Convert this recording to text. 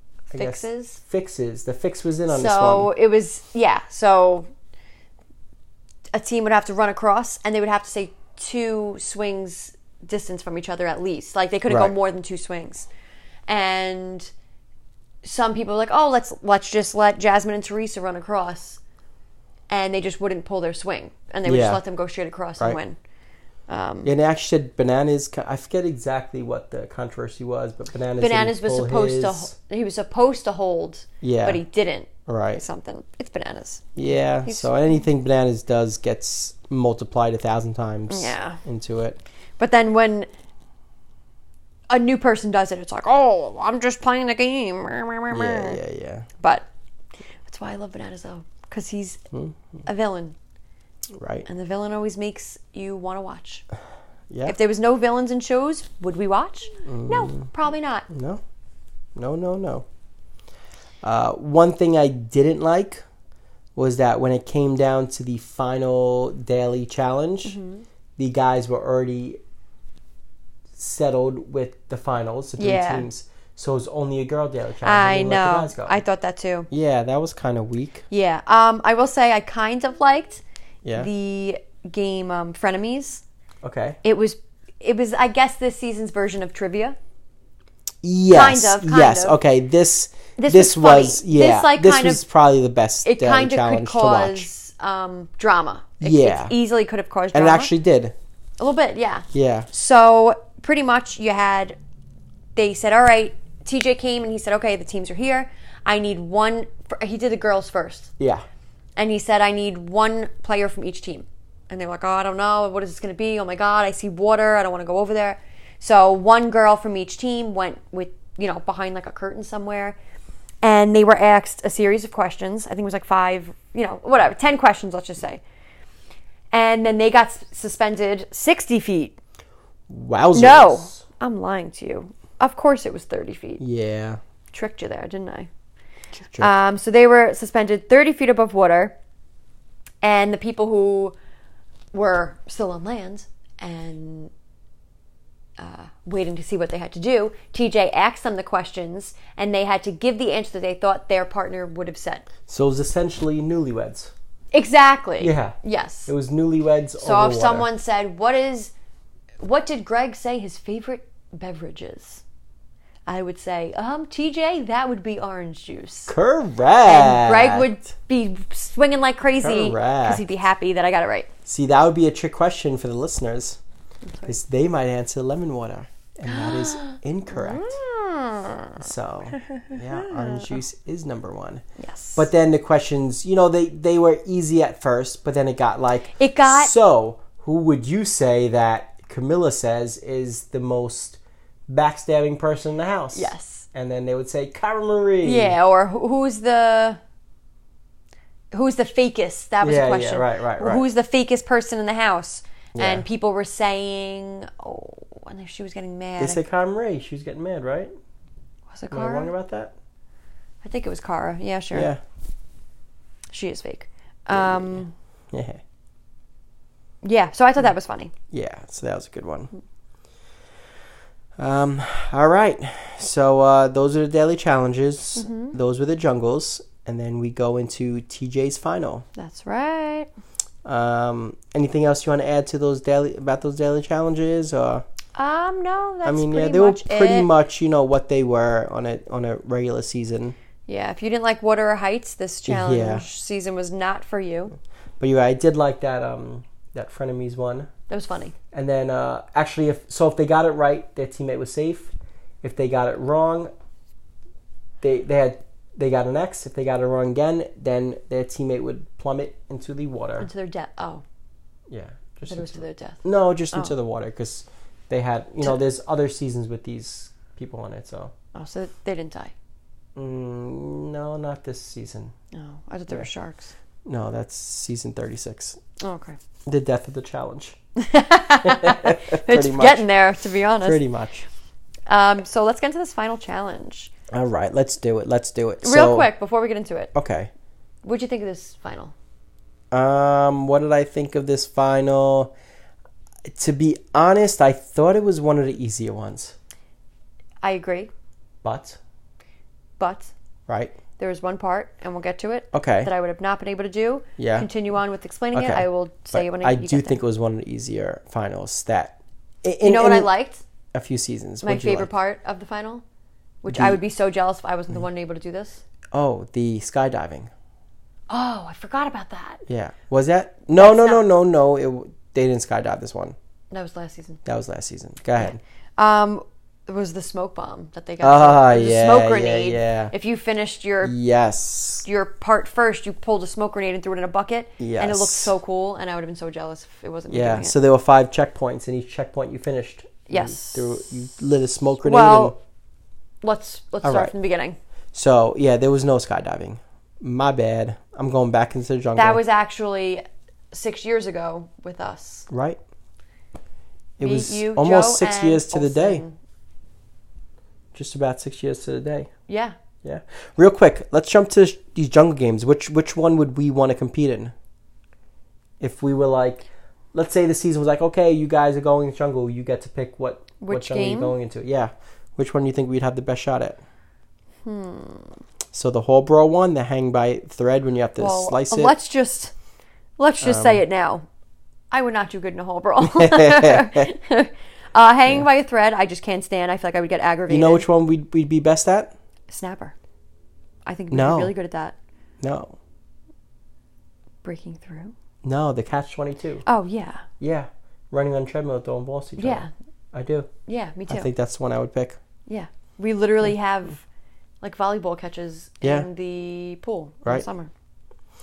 I guess- Fixes? Fixes. The fix was in on this So one. it was yeah. So a team would have to run across, and they would have to say two swings distance from each other at least. Like they couldn't Right. go more than two swings. And some people were like, oh, let's let's just let Jasmine and Teresa run across, and they just wouldn't pull their swing, and they would Yeah. just let them go straight across Right. and win. And they actually said bananas. co- I forget exactly what the controversy was, but bananas. didn't Bananas was pull supposed to his- to he was supposed to hold, Yeah. but he didn't. Right. Something. It's bananas. Yeah. So anything bananas does gets multiplied a thousand times. Yeah. Into it. But then when a new person does it, it's like, oh, I'm just playing the game. Yeah. Yeah. Yeah. But that's why I love Bananas though, because he's Mm-hmm. a villain, Right. and the villain always makes you want to watch. Yeah. If there was no villains in shows, would we watch? Mm-hmm. No, probably not. No, no, no, no. Uh, one thing I didn't like was that when it came down to the final daily challenge, Mm-hmm. the guys were already settled with the finals, the three Yeah. teams. So it was only a girl daily challenge. They I didn't let the know. guys go. I thought that too. yeah, that was kind of weak. Yeah. Um, I will say I kind of liked Yeah. the game um, Frenemies. Okay. It was, it was, I guess, this season's version of trivia. Yes. of, kind yes. of. Okay. This. This, This was, was funny. yeah. This, like, this kind was of- probably the best it daily kind of could challenge to watch, cause um, drama. It, Yeah. it easily could have caused and drama. it actually did. a little bit, yeah. Yeah. So pretty much, you had they said, "All right." TJ came and he said, "Okay, the teams are here. I need one. He did the girls first, Yeah. and he said, I need one player from each team. And they were like, oh, I don't know. What is this going to be? Oh my God, I see water. I don't want to go over there. So one girl from each team went with, you know, behind like a curtain somewhere. And they were asked a series of questions. I think it was like five, you know, whatever, 10 questions, let's just say. And then they got s- suspended 60 feet. Wowzers. No, I'm lying to you. Of course it was 30 feet. Yeah. Tricked you there, didn't I? Sure, sure. Um, so they were suspended 30 feet above water, and the people who were still on land and uh, waiting to see what they had to do, TJ asked them the questions, and they had to give the answer that they thought their partner would have said. so it was essentially newlyweds. Exactly. Yeah. Yes. It was newlyweds. So over if water. someone said, "What is, what did Greg say his favorite beverages?" I would say, "Um, TJ, that would be orange juice." Correct. and Greg would be swinging like crazy because Correct. he'd be happy that I got it right. See, that would be a trick question for the listeners. Because they might answer lemon water. And that is incorrect. Hmm. So, yeah, orange juice is number one. Yes, But then the questions, you know, they, they were easy at first, but then it got like. It got- So, who would you say that Camilla says is the most backstabbing person in the house? Yes. And then they would say, Carla Marie. yeah. Or who- who's the who's the fakest? That was Yeah, a yeah, question. right, right, right. Who's the fakest person in the house? Yeah. And people were saying, "Oh," and she was getting mad. They said Carla Marie. She was getting mad, right? was it Am I wrong Cara? about that? I think it was Cara. Yeah, sure. Yeah. She is fake. Um, Yeah. yeah. So I thought Hmm. that was funny. Yeah, so that was a good one. Um, all right. So uh, those are the daily challenges. Mm-hmm. Those were the jungles, and then we go into TJ's final. That's right. Um, anything else you want to add to those daily about those daily challenges? Or Um, no, that's I mean, pretty yeah, they were much pretty it. much you know what they were on a on a regular season. Yeah, if you didn't like Water or Heights, this challenge Yeah. season was not for you. But yeah, I did like that um that frenemies one. It was funny. And then uh, actually, if so, if they got it right, their teammate was safe. If they got it wrong, they they had they got an X. If they got it wrong again, then their teammate would plummet into the water. To their death. Oh, Yeah, just that it was to into, their death. no, just Oh. into the water because they had you know there's other seasons with these people on it. So Oh, so they didn't die. mm, no, not this season. Oh, I thought they were sharks. No, that's season thirty six. Oh, okay. The death of the challenge. It's Pretty much. getting there, to be honest. Pretty much. Um, so let's get into this final challenge. All right, let's do it. Let's do it. Real So- quick, before we get into it, Okay. what'd you think of this final? Um, what did I think of this final? To be honest, I thought it was one of the easier ones. I agree, But but right, there was one part, and we'll get to it, okay, that I would have not been able to do. Yeah. Continue on with explaining it. Okay. I will say But it when I, I, you do get think it was one of the easier finals. That in, there. You know what I liked? A few seasons. My What'd you favorite like? Mm. part of the final, which I would be so jealous if I wasn't the one able to do this. Oh, the skydiving. Oh, I forgot about that. Yeah, was that? No, no, not- no, no, no. It w- they didn't skydive this one. That was last season. That was last season. Go ahead. Um, it was the smoke bomb that they got. Ah, It was a yeah, smoke yeah, grenade. yeah. If you finished your Yes. your part first, you pulled a smoke grenade and threw it in a bucket, and it Yes. looked so cool. And I would have been so jealous if it wasn't. me Yeah. doing it. So there were five checkpoints, and each checkpoint you finished. Yes. You, threw, you lit a smoke grenade. well, and- let's let's All start right. from the beginning. So yeah, there was no skydiving. My bad. I'm going back into the jungle. That was actually six years ago with us. right. It Me, was you, almost Joe, six and years to the day. Olsen. Just about six years to the day. Yeah. Yeah. Real quick, let's jump to sh- these jungle games. Which which one would we want to compete in? If we were like, let's say the season was like, okay, you guys are going in jungle. You get to pick what what Which jungle game? you're going into. Yeah. Which one do you think we'd have the best shot at? Hmm. Hmm. So the whole bro one, the hang by thread when you have to Well, slice it. Um, let's just let's just say it now. I would not do good in a whole brawl. uh, hanging by a thread, I just can't stand. I feel like I would get aggravated. you know which one we'd, we'd be best at? snapper. I think we'd No. be really good at that. No. Breaking through. No, the catch twenty two. Oh yeah, Yeah, running on treadmill, throwing balls to each yeah, other. I do. yeah. Me too. I think that's the one I would pick. yeah, we literally have like volleyball catches Yeah. in the pool in Right. the summer.